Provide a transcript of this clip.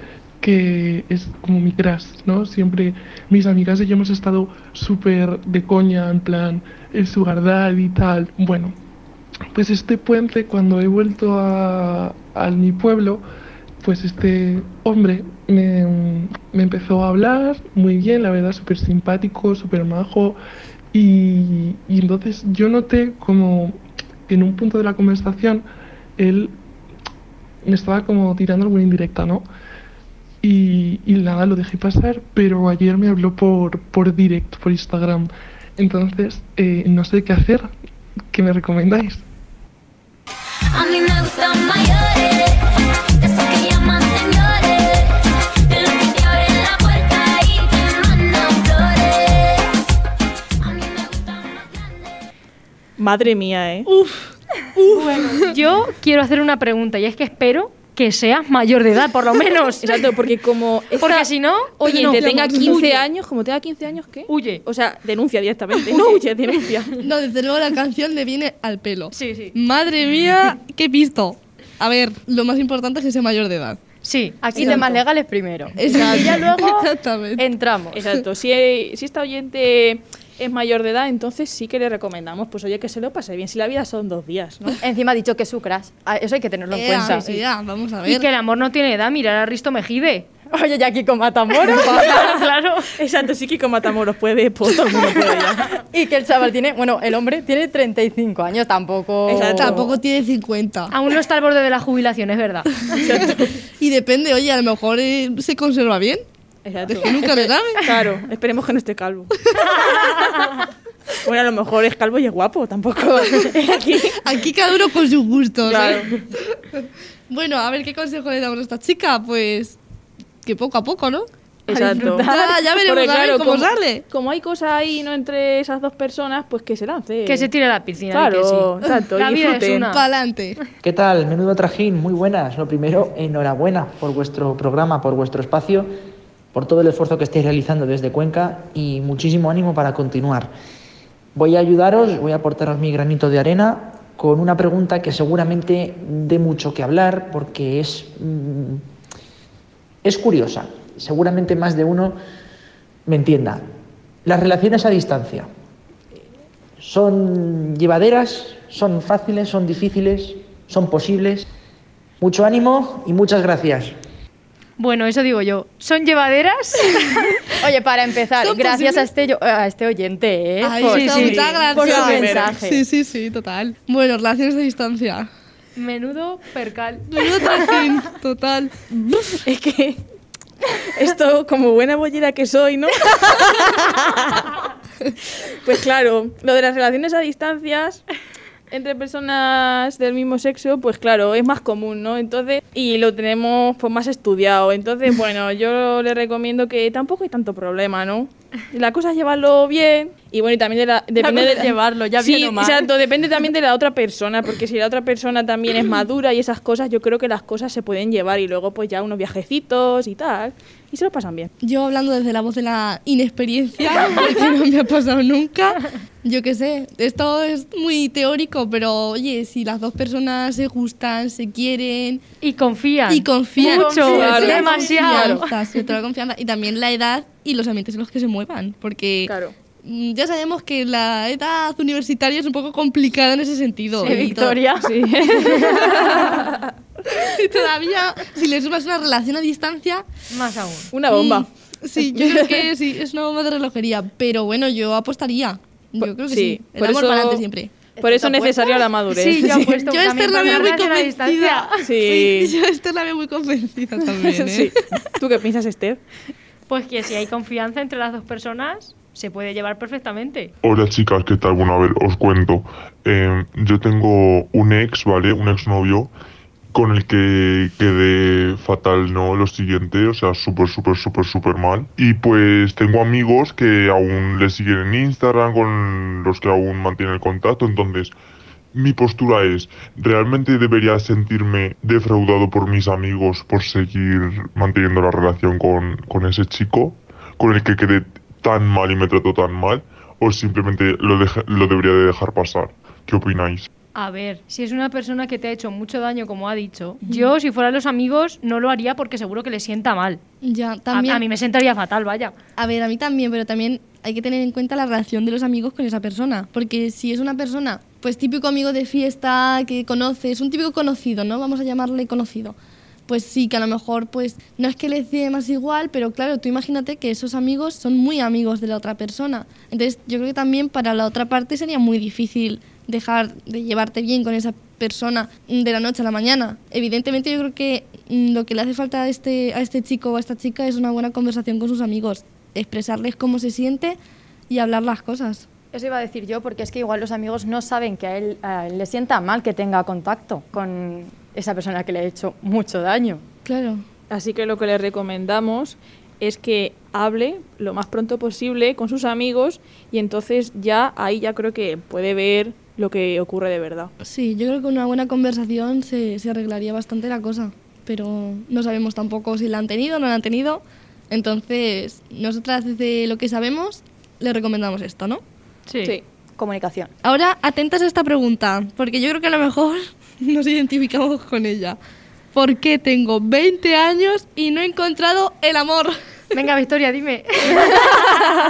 que es como mi crush, ¿no? Siempre mis amigas y yo hemos estado súper de coña, en plan, el sugar daddy y tal. Bueno, pues este puente, cuando he vuelto a, a mi pueblo, pues este hombre me, me empezó a hablar muy bien, la verdad, súper simpático, súper majo. Y, y entonces yo noté como que en un punto de la conversación él me estaba como tirando alguna indirecta, ¿no? Y, y nada, lo dejé pasar, pero ayer me habló por, por direct, por Instagram. Entonces, eh, no sé qué hacer. ¿Qué me recomendáis? A mí me gustan mayores, de esos que llaman señores, de los que te abren la puerta y te mandan flores. A mí me gustan más grandes. Madre mía, ¿eh? Yo quiero hacer una pregunta y es que espero que seas mayor de edad, por lo menos. Exacto, porque como... esta Porque si no, Oye, no. te tenga 15 Huye. años, como tenga 15 años, ¿qué? Huye. O sea, denuncia directamente. No huye, denuncia. No, desde luego la canción le viene al pelo. Sí, sí. Madre mía, qué pisto. A ver, lo más importante es que sea mayor de edad. Sí. Aquí Exacto. temas legales primero. Exacto. Y ya luego Exactamente. entramos. Exacto. Si, si esta oyente es mayor de edad, entonces sí que le recomendamos, pues oye, que se lo pase bien. Si la vida son dos días, ¿no? Encima ha dicho que es su crush. Ah, Eso hay que tenerlo en Ea, cuenta. ea, vamos a Y ver. que el amor no tiene edad, mirar a Risto Mejide. Oye, ya aquí con Matamoros. claro, claro. Exacto, sí que con Matamoros puede, pues todo el mundo puede ya. y que el chaval tiene, bueno, el hombre tiene 35 años, tampoco. Exacto. Tampoco tiene 50. Aún no está al borde de la jubilación, es verdad. Y depende, oye, a lo mejor eh, se conserva bien. Exacto. Es que nunca se sabe. Claro, esperemos que no esté calvo. Bueno, a lo mejor es calvo y es guapo, tampoco. Aquí. Aquí cada uno con sus gustos. Claro. ¿eh? Bueno, a ver qué consejo le damos a esta chica. Pues que poco a poco, ¿no? Exacto. Ya, ya veremos Porque, a ver claro, cómo como- sale. Como hay cosas ahí no entre esas dos personas, pues que se lance. Que se tire a la piscina. di que Claro, sí. exacto, La y vida es disfruten. una. Pa'lante. ¿Qué tal? Menudo trajín, muy buenas. Lo primero, enhorabuena por vuestro programa, por vuestro espacio, por todo el esfuerzo que estáis realizando desde Cuenca y muchísimo ánimo para continuar. Voy a ayudaros, voy a aportaros mi granito de arena con una pregunta que seguramente dé mucho que hablar porque es, mm, es curiosa. Seguramente más de uno me entienda. Las relaciones a distancia. Son llevaderas, son fáciles, son difíciles, son posibles. Mucho ánimo y muchas gracias. Bueno, eso digo yo. ¿Son llevaderas? Oye, para empezar, Son gracias posibles- a este, yo- a este oyente, ¿eh? Ay, Por- sí, está, sí. muchas gracias. Por su mensaje. Sí, sí, sí, total. Bueno, relaciones de distancia. Menudo percal. Menudo trajín, total. Es que esto, como buena bollera que soy, ¿no? Pues claro, lo de las relaciones a distancias entre personas del mismo sexo, pues claro, es más común, ¿no? Entonces, y lo tenemos pues más estudiado. Entonces, bueno, yo le recomiendo que tampoco hay tanto problema, ¿no? La cosa es llevarlo bien y bueno, y también de la, depende cosa de es llevarlo, ya Sí, bien o mal. exacto, depende también de la otra persona, porque si la otra persona también es madura y esas cosas, yo creo que las cosas se pueden llevar y luego pues ya unos viajecitos y tal, y se lo pasan bien. Yo hablando desde la voz de la inexperiencia, porque no me ha pasado nunca. Yo qué sé, esto es muy teórico, pero oye, si las dos personas se gustan, se quieren Y confían. y confían, Mucho, Confían, demasiado. confianza, sobre todo la confianza y también la edad y los ambientes en los que se muevan, porque Claro. mm, ya sabemos que la edad universitaria es un poco complicada en ese sentido. y to- Victoria. y todavía, si le sumas una relación a distancia, Más aún. Una bomba. Mm, Sí, yo creo que sí, es una bomba de relojería, pero bueno, yo apostaría. Yo creo que sí. El por amor eso- para adelante siempre. Por eso es necesaria la madurez. Sí, yo apuesto Yo a también Esther la por veo una muy relación a convencida. distancia. Sí. yo a Esther la veo muy convencida también. ¿eh? Sí. ¿Tú qué piensas, Esther? Pues que si hay confianza entre las dos personas, se puede llevar perfectamente. Hola chicas, ¿qué tal? Bueno, a ver, os cuento. Eh, yo tengo un ex, ¿vale? Un exnovio con el que quedé fatal, ¿no? Lo siguiente, o sea, súper, súper, súper, súper mal. Y pues tengo amigos que aún le siguen en Instagram, con los que aún mantienen el contacto. Entonces, mi postura es, ¿realmente debería sentirme defraudado por mis amigos por seguir manteniendo la relación con, con ese chico? Con el que quedé tan mal y me trató tan mal? ¿O simplemente lo, deja- lo debería de dejar pasar? ¿Qué opináis? A ver, si es una persona que te ha hecho mucho daño, como ha dicho, yo si fuera los amigos no lo haría porque seguro que le sienta mal. Ya, A- también. A, mí me sentaría fatal, vaya. A ver, a mí también, pero también hay que tener en cuenta la relación de los amigos con esa persona. Porque si es una persona, pues típico amigo de fiesta que conoces, un típico conocido, ¿no? Vamos a llamarle conocido. pues sí, que a lo mejor pues no es que les dé más igual, pero claro, tú imagínate que esos amigos son muy amigos de la otra persona. Entonces yo creo que también para la otra parte sería muy difícil dejar de llevarte bien con esa persona mm, de la noche a la mañana. Evidentemente yo creo que mm, lo que le hace falta a este, a este chico o a esta chica es una buena conversación con sus amigos, expresarles cómo se siente y hablar las cosas. Eso iba a decir yo, porque es que igual los amigos no saben que a él, a él le sienta mal que tenga contacto con esa persona que le ha hecho mucho daño. Claro. Así que lo que les recomendamos es que hable lo más pronto posible con sus amigos y entonces ya ahí ya creo que puede ver lo que ocurre de verdad. Sí, yo creo que una buena conversación se, se arreglaría bastante la cosa, pero no sabemos tampoco si la han tenido o no la han tenido. Entonces, nosotras desde lo que sabemos, le recomendamos esto, ¿no? Sí. Comunicación. Ahora, atentas a esta pregunta, porque yo creo que a lo mejor nos identificamos con ella. ¿Por qué tengo 20 años y no he encontrado el amor? Venga, Victoria, dime.